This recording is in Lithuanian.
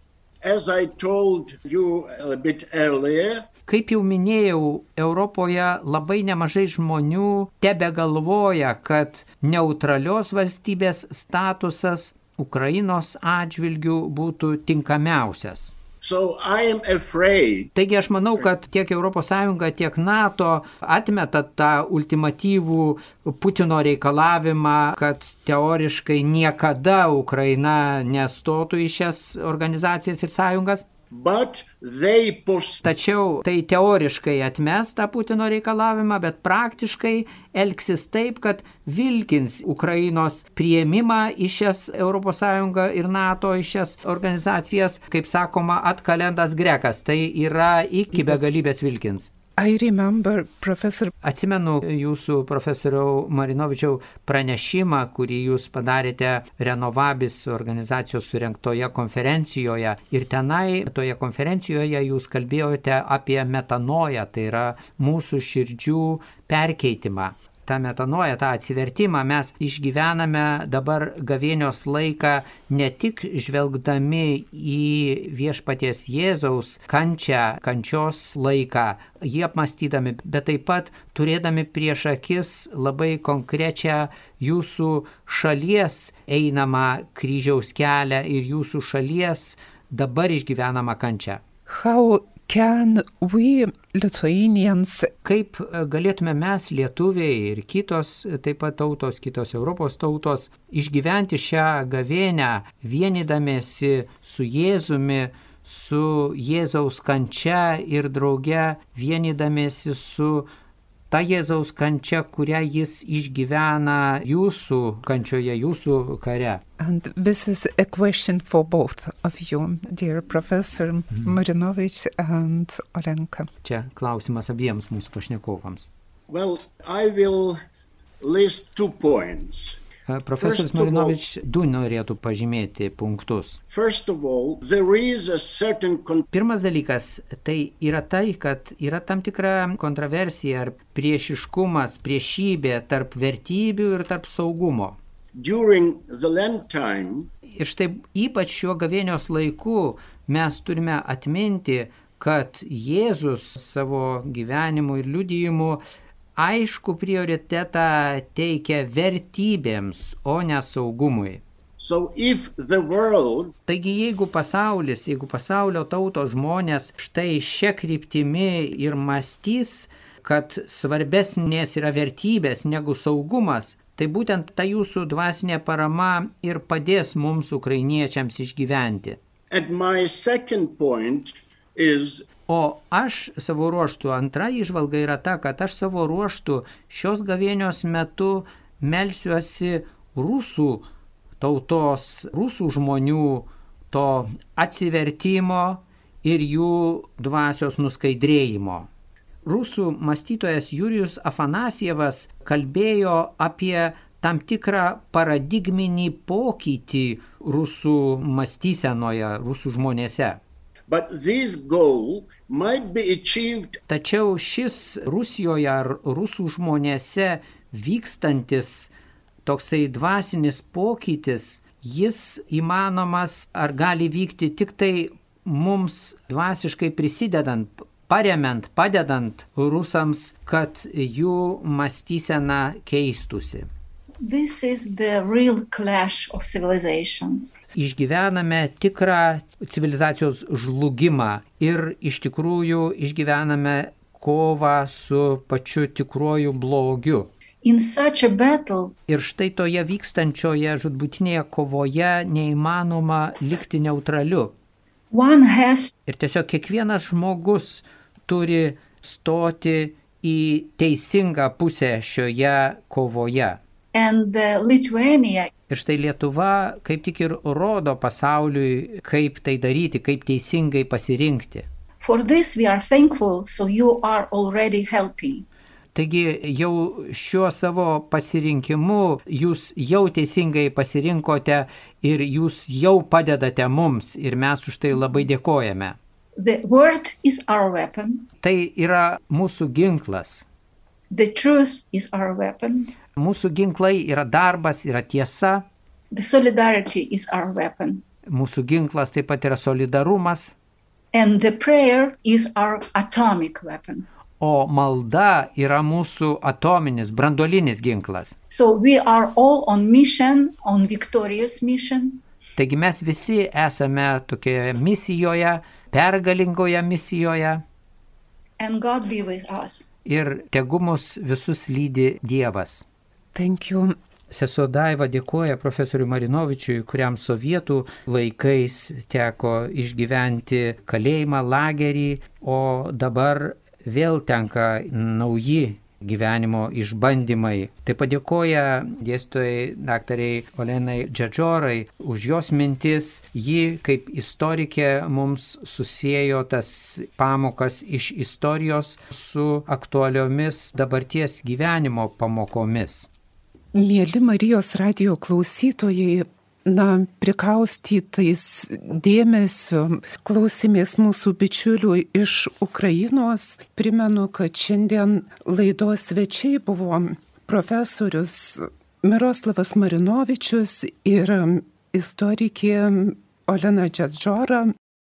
earlier, Kaip jau minėjau, Europoje labai nemažai žmonių tebe galvoja, kad neutralios valstybės statusas Ukrainos atžvilgių būtų tinkamiausias. So Taigi aš manau, kad tiek ES, tiek NATO atmeta tą ultimatyvų Putino reikalavimą, kad teoriškai niekada Ukraina nestotų į šias organizacijas ir sąjungas. But they post Tačiau tai teoriškai atmes tą Putino reikalavimą, bet praktiškai elgsis taip, kad vilkins Ukrainos prieimimą į šias ES ir NATO, į šias organizacijas, kaip sakoma, atkalendas grekas. Tai yra iki begalybės vilkins. Professor Atsimenu jūsų profesoriau Marinovičiau pranešimą, kurį jūs padarėte Renovabis organizacijos surinktoje konferencijoje. Ir tenai, toje konferencijoje jūs kalbėjote apie metanoją, tai yra mūsų širdžių perkeitimą. Tą metanoją, tą atsivertimą mes išgyvename dabar gavėnios laiką ne tik žvelgdami į viešpaties Jėzaus kančią, kančios laiką, jį apmastydami, bet taip pat turėdami prieš akis labai konkrečią jūsų šalies einamą kryžiaus kelią ir jūsų šalies dabar išgyvenamą kančią. how can we Lithuanians? Kaip e, galėtume mes, lietuviai ir kitos e, taip pat tautos, kitos Europos tautos, išgyventi šią gavėnę, vienydamėsi su Jėzumi, su Jėzaus kančia ir drauge vienydamėsi su ta Jėzaus kančia, kurią jis išgyvena jūsų kančioje, jūsų kare. And this is a question for both of you, dear Professor Marinovich and Olenka. Čia klausimas abiems mūsų pašnekovams. Well, I will list two points. Profesorius Marinovič du norėtų pažymėti punktus. All, Pirmas dalykas tai yra tai, kad yra tam tikra kontroversija ar priešiškumas, priešybė tarp vertybių ir tarp saugumo. time. Ir štai ypač šiuo gavėnios laiku mes turime atminti, kad Jėzus savo gyvenimu ir liudijimu aišku prioritetą teikia vertybėms, o ne saugumui. So if the world Taigi jeigu pasaulis, jeigu pasaulio tautos žmonės štai šia kryptimi ir mąstys, kad svarbesnės yra vertybės negu saugumas, tai būtent ta jūsų dvasinė parama ir padės mums ukrainiečiams išgyventi. and my second point is O aš savo ruoštų, antra išvalga yra ta, kad aš savo ruoštų šios gavėnios metu melsiuosi rusų tautos, rusų žmonių to atsivertimo ir jų dvasios nuskaidrėjimo. Rusų mąstytojas Jurijus Afanasievas kalbėjo apie tam tikrą paradigminį pokytį rusų mąstysenoje, rusų žmonėse. Tačiau šis Rusijoje ar rusų žmonėse vykstantis toksai dvasinis pokytis, jis įmanomas ar gali vykti tik tai mums dvasiškai prisidedant, paremiant, padedant rusams, kad jų mąstysena keistusi. This is the real clash of civilizations. Išgyvename tikrą civilizacijos žlugimą ir iš tikrųjų išgyvename kovą su pačiu tikruoju blogiu. Ir štai toje vykstančioje žudbutinėje kovoje neįmanoma likti neutraliu. has Ir tiesiog kiekvienas žmogus turi stoti į teisingą pusę šioje kovoje. Uh, Ir štai Lietuva kaip tik ir rodo pasauliui, kaip tai daryti, kaip teisingai pasirinkti. Thankful, so you are already helping. Taigi jau šiuo savo pasirinkimu jūs jau teisingai pasirinkote ir jūs jau padedate mums ir mes už tai labai dėkojame. The word is our weapon, Tai yra mūsų ginklas. the truth is our weapon, Mūsų ginklai yra darbas, yra tiesa, the solidarity is our weapon, mūsų ginklas taip pat yra solidarumas, and the prayer is our atomic weapon. o malda yra mūsų atominis, brandolinis ginklas. So we are all on mission, on victorious mission, Taigi mes visi esame tokioje misijoje, pergalingoje misijoje and God be with us. ir tegu mus visus lydi Dievas. Thank you. Sesuo Daiva dėkoja profesoriui Marinovičiui, kuriam sovietų laikais teko išgyventi kalėjimą, lagerį, o dabar vėl tenka nauji gyvenimo išbandymai. Taip padėkoja dėstytojai daktariai Olenai Džadžorai už jos mintis. Ji kaip istorikė mums susijėjo tas pamokas iš istorijos su aktualiomis dabarties gyvenimo pamokomis. Mėly Marijos radio klausytojai, na, prikaustytais dėmesio klausimės mūsų bičiulių iš Ukrainos. Primenu, kad šiandien laidos svečiai buvo profesorius Miroslavas Marinovičius ir istorikė Olena Džadžora,